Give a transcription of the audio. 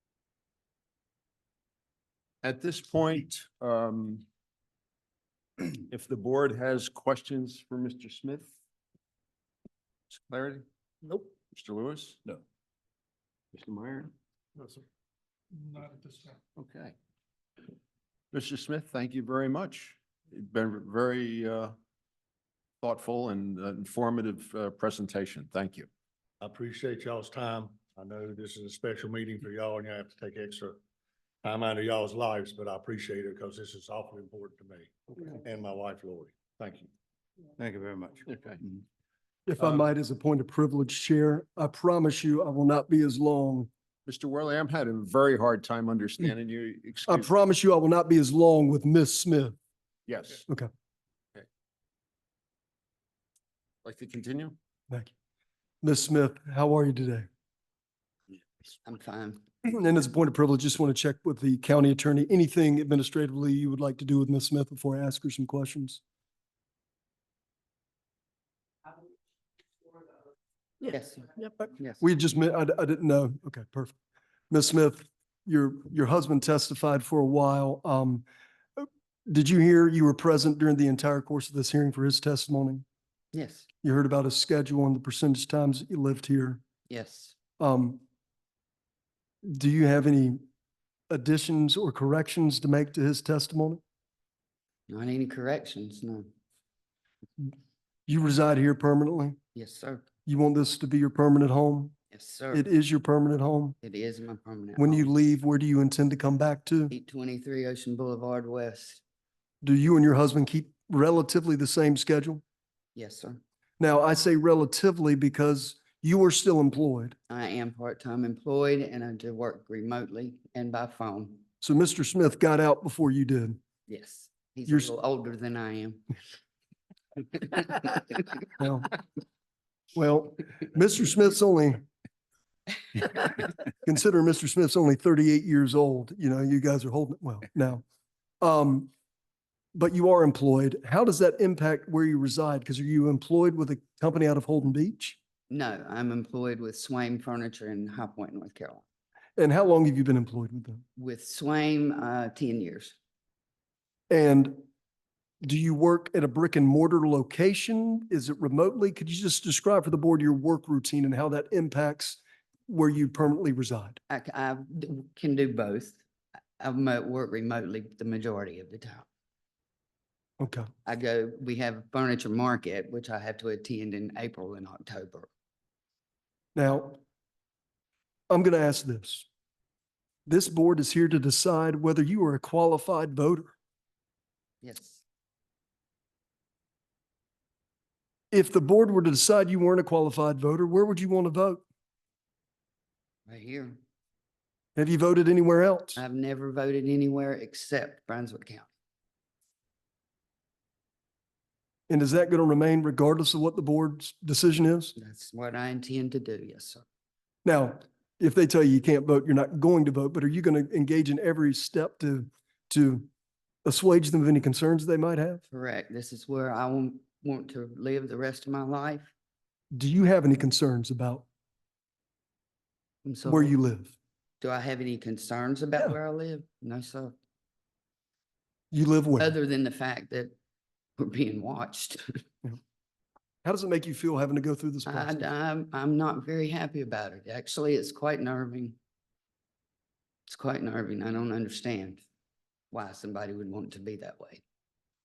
At this point, um, if the board has questions for Mr. Smith? Mr. Clarity? Nope. Mr. Lewis? No. Mr. Meyer? No, sir. Not at this time. Okay. Mr. Smith, thank you very much. You've been very uh, thoughtful and uh, informative uh, presentation. Thank you. I appreciate y'all's time. I know this is a special meeting for y'all and you have to take extra time out of y'all's lives, but I appreciate it because this is awfully important to me and my wife Lori. Thank you. Thank you very much. Okay. If I Um, might, as a point of privilege, Chair, I promise you I will not be as long. Mr. Worley, I'm having a very hard time understanding you. I Excuse, promise you I will not be as long with Miss Smith. yes. Okay. Okay. Like to continue? Thank you. Miss Smith, how are you today? I'm fine. And as a point of privilege, just want to check with the county attorney, anything administratively you would like to do with Miss Smith before I ask her some questions? Yes. Yep. Yes. We just met, I, I didn't know. Okay, perfect. Ms. Smith, your, your husband testified for a while. Um, uh, did you hear you were present during the entire course of this hearing for his testimony? Yes, You heard about his schedule and the percentage times that you lived here. yes. Um, do you have any additions or corrections to make to his testimony? Not any corrections, no. You reside here permanently. Yes, sir. You want this to be your permanent home? Yes, sir. It is your permanent home. It is my permanent. When you leave, where do you intend to come back to? Eight twenty-three Ocean Boulevard West. Do you and your husband keep relatively the same schedule? Yes, sir. Now, I say relatively because you are still employed. I am part-time employed and I do work remotely and by phone. So Mr. Smith got out before you did. Yes. He's a You're s- little older than I am. Well, well, Mr. Smith's only, consider Mr. Smith's only thirty-eight years old. You know, you guys are holding it well now. Um, but you are employed. How does that impact where you reside? Because are you employed with a company out of Holden Beach? No, I'm employed with Swain Furniture in High Point, North Carolina. And how long have you been employed with them? With Swain, uh, ten years. And do you work at a brick and mortar location? Is it remotely? Could you just describe for the board your work routine and how that impacts where you permanently reside? I, c- I d- can do both. I- I mo- work remotely the majority of the time. Okay. I go, we have a furniture market, which I have to attend in April and October. Now, I'm going to ask this. This board is here to decide whether you are a qualified voter. Yes, If the board were to decide you weren't a qualified voter, where would you want to vote? right here. Have you voted anywhere else? I've never voted anywhere except Brunswick County. And is that going to remain regardless of what the board's decision is? That's what I intend to do, yes, sir. Now, if they tell you you can't vote, you're not going to vote, but are you going to engage in every step to, to assuage them of any concerns they might have? Correct. This is where I want, want to live the rest of my life. Do you have any concerns about And so, where you live? Do I have any concerns about Yeah. where I live? No, sir. You live where? Other than the fact that we're being watched. How does it make you feel having to go through this I, process? I'm, I'm not very happy about it. Actually, it's quite nerving. It's quite nerving. I don't understand why somebody would want to be that way.